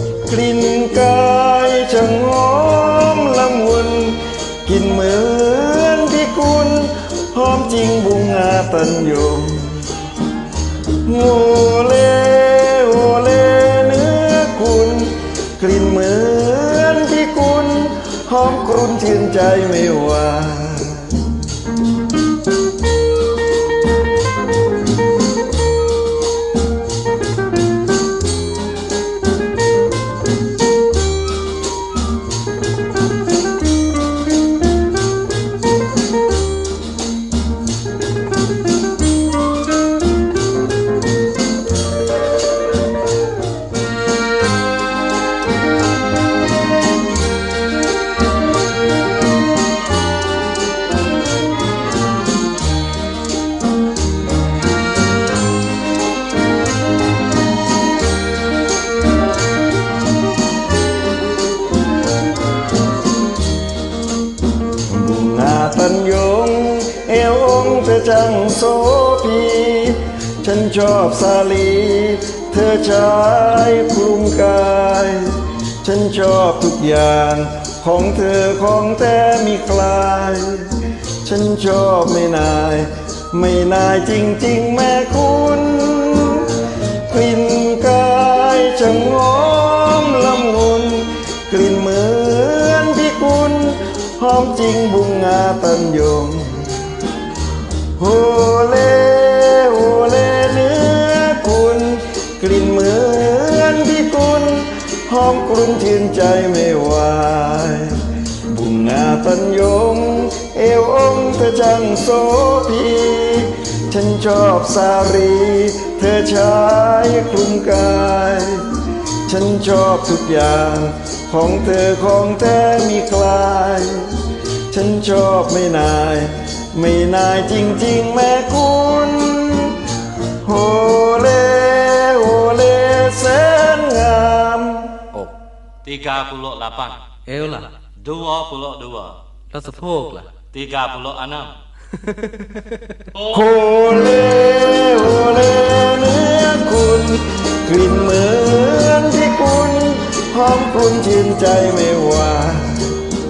กลิ่นกายช่างหอ หอมจริงบุงอาตันยมโมเลโอเลเนื้อคุณกลิ่นเหมือนที่คุณหอมกรุ่นชื่นใจไม่ว่า อวองค์เธอจังโสภีฉันชอบสาลี เธอใช้คลุมกาย ฉันชอบทุกอย่างของเธอของแท้มีคลาย ฉันชอบไม่นาย ไม่นายจริง ๆ แม่คุณกลิ่นกายช่างหอมละมุนกลิ่นเหมือนที่คุณหอมจริงบุงอาตันยง โฮเลโฮเลเนื้อคุณ กลิ่นเหมือนที่คุณหอมกลุ่นชื่นใจไม่ไหวบุงอาตันยง เอวองเธอจังโสภีฉันชอบสารี เธอใช้คลุมกาย ฉันชอบทุกอย่างของเธอของแท้มีคลาย ฉันชอบไม่นาย ไม่นายจริง ๆ แม่คุณโฮเลโฮเลแสนงามอก38 เอวล่ะ dua puluh dua แล้วสะโพกล่ะ tiga puluh enam โฮเลโฮเลเนื้อคุณกลิ่นเหมือนที่คุณหอมกลุ่นชื่นใจไม่ว่า